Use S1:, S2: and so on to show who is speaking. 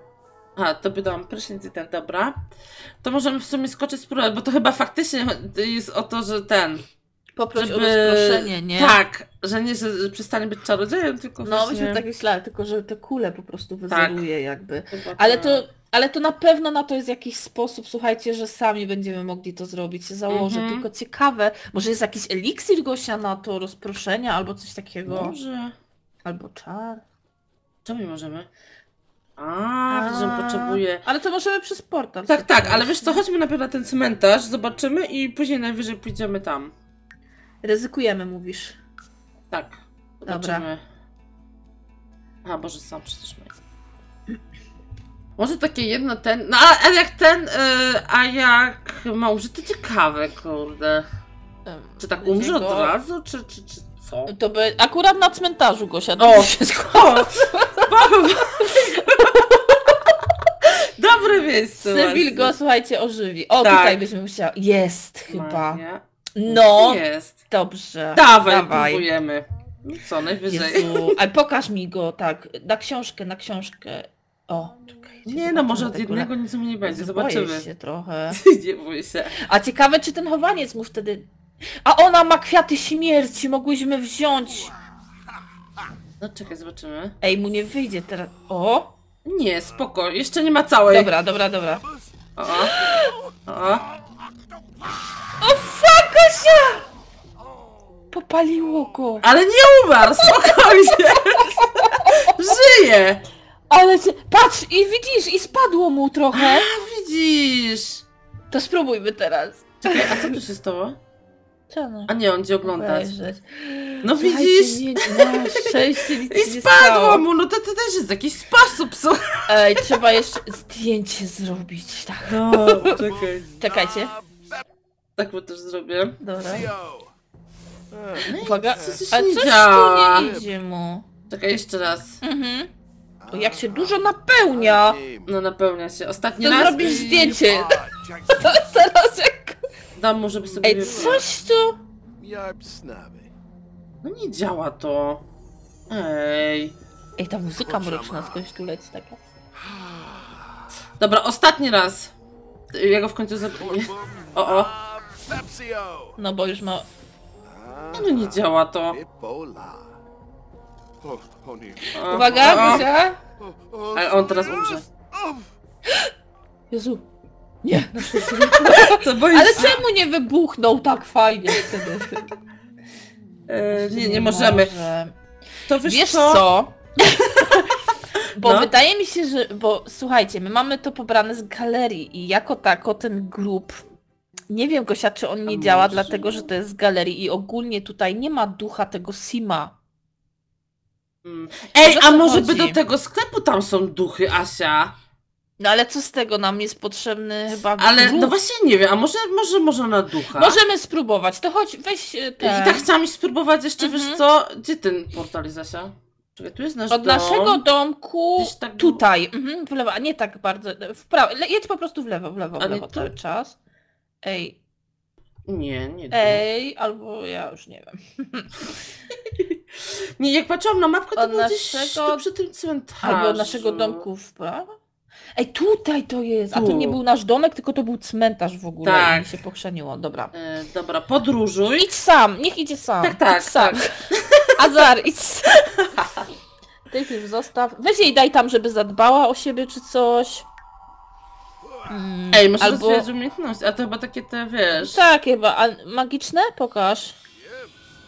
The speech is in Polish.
S1: A, to by dałam prysznic i ten, dobra. To możemy w sumie skoczyć spróbować, bo to chyba faktycznie jest o to, że ten,
S2: Poproś
S1: żeby...
S2: o rozproszenie, nie?
S1: Tak, że nie, że że przestanie być czarodziejem, tylko
S2: No,
S1: właśnie...
S2: myśmy tak myśleli, tylko że te kule po prostu
S1: Tak.
S2: wyzeruje jakby.
S1: Chyba
S2: Ale
S1: tak.
S2: to, ale to na pewno na to jest jakiś sposób, słuchajcie, że sami będziemy mogli to zrobić, się założę.
S1: Mhm.
S2: Tylko ciekawe, może jest jakiś eliksir Gosia na to rozproszenia albo coś takiego.
S1: Może...
S2: Albo czar.
S1: Czemu nie możemy? A, że
S2: A,
S1: potrzebuje...
S2: Ale to możemy przez portal.
S1: Tak, tak, ale wiesz co, chodźmy najpierw na ten cmentarz, zobaczymy i później najwyżej pójdziemy tam.
S2: Ryzykujemy, mówisz.
S1: Tak.
S2: Dobra.
S1: Zobaczymy. A, Boże, sam przecież ma. Może takie jedno ten. No a, a jak ten, y, a jak małże, to ciekawe, kurde. Czy tak umrze od razu, czy, czy, czy co?
S2: To by akurat na cmentarzu Gosia.
S1: O!
S2: się składa.
S1: Dobre miejsce.
S2: Sybil go, słuchajcie, ożywi. O,
S1: Tak.
S2: tutaj byśmy musiały. Jest chyba.
S1: Magia.
S2: No,
S1: Jest.
S2: dobrze.
S1: Dawaj,
S2: Dawaj.
S1: próbujemy. No co, najwyżej.
S2: Jezu, ale pokaż mi go, tak, na książkę, na książkę. O, czekajcie.
S1: Nie no, może od jednego nic mi nie będzie,
S2: Boję
S1: zobaczymy.
S2: się trochę.
S1: Nie bój się.
S2: A ciekawe, czy ten chowaniec mu wtedy... A ona ma kwiaty śmierci, mogłyśmy wziąć.
S1: No czekaj, zobaczymy.
S2: Ej, mu nie wyjdzie teraz. O!
S1: Nie, spoko, jeszcze nie ma całej.
S2: Dobra, dobra, dobra.
S1: O, o.
S2: O fuck, Gosia! Popaliło go.
S1: Ale nie umarł, spokojnie. Żyje.
S2: Ale cię... Patrz, i widzisz, i spadło mu trochę.
S1: A widzisz.
S2: To spróbujmy teraz.
S1: Czekaj, a co tu się stało?
S2: Co no?
S1: A nie, on idzie oglądać.
S2: Obejrzeć.
S1: No
S2: Słuchajcie,
S1: widzisz?
S2: Nie, na szczęście nic się
S1: I spadło mu, no to, to też jest jakiś sposób, słuchaj.
S2: Ej, trzeba jeszcze zdjęcie zrobić, tak.
S1: No, czekaj.
S2: Czekajcie.
S1: Tak mu też zrobię.
S2: Dobra.
S1: No i
S2: Uwaga.
S1: co, coś
S2: Ale
S1: nie
S2: coś
S1: działa.
S2: tu nie idzie mu.
S1: Czekaj, jeszcze raz.
S2: Mhm. O, jak się dużo napełnia.
S1: No napełnia się. Ostatni
S2: To
S1: raz
S2: zrobisz zdjęcie. Teraz jak...
S1: dam mu, żeby sobie...
S2: Ej,
S1: wybrał.
S2: coś tu...
S1: No nie działa to. Ej.
S2: Ej, ta muzyka mroczna skądś tu leci taka.
S1: Dobra, ostatni raz. Ja go w końcu zabiję. O, o.
S2: No bo już ma...
S1: No nie działa to.
S2: Uwaga,
S3: oh,
S1: Ale on teraz umrze.
S2: Jezu. Nie, na.
S1: Co boisz
S2: Ale czemu nie wybuchnął tak fajnie wtedy?
S1: E, nie, nie możemy.
S2: Może.
S1: To wiesz,
S2: Wiesz
S1: co?
S2: co? Bo
S1: No.
S2: wydaje mi się, że... Bo słuchajcie, my mamy to pobrane z galerii i jako tako ten grup... Nie wiem, Gosia, czy on nie działa, dlatego że to jest z galerii i ogólnie tutaj nie ma ducha tego Sima.
S1: Mm. Ej, a może by
S2: chodzi?
S1: do tego sklepu tam są duchy, Asia?
S2: No ale co z tego? Nam jest potrzebny chyba
S1: Ale
S2: grup.
S1: no właśnie nie wiem, a może, może, może na ducha?
S2: Możemy spróbować, to chodź, weź e,
S1: I
S2: ten...
S1: tak chciałam spróbować jeszcze,
S2: Mhm.
S1: wiesz co? Gdzie ten portal jest, Asia? Czekaj, tu jest nasz
S2: Od
S1: dom.
S2: naszego domku
S1: tak
S2: tutaj, mhm, w lewo, a nie tak bardzo, w prawo, jedź po prostu w lewo, w lewo, w lewo cały czas. Ej,
S1: Nie, nie.
S2: ej, albo ja już nie wiem.
S1: Nie, jak patrzyłam na mapkę, to
S2: Od
S1: było
S2: naszego-
S1: przy tym cmentarzu.
S2: Albo od naszego domku w prawo? Ej, tutaj to jest, a to nie był nasz domek, tylko to był cmentarz w ogóle
S1: Tak.
S2: i mi się pochrzeniło, dobra.
S1: E, dobra, podróżuj.
S2: Idź sam, niech idzie sam.
S1: Tak, tak,
S2: idź sam. Azar, idź sam. Ty już zostaw. Weź jej daj tam, żeby zadbała o siebie czy coś. Mm,
S1: Ej, muszę
S2: albo...
S1: rozwijać umiejętności, a to chyba takie te, wiesz...
S2: Tak, chyba. A magiczne? Pokaż.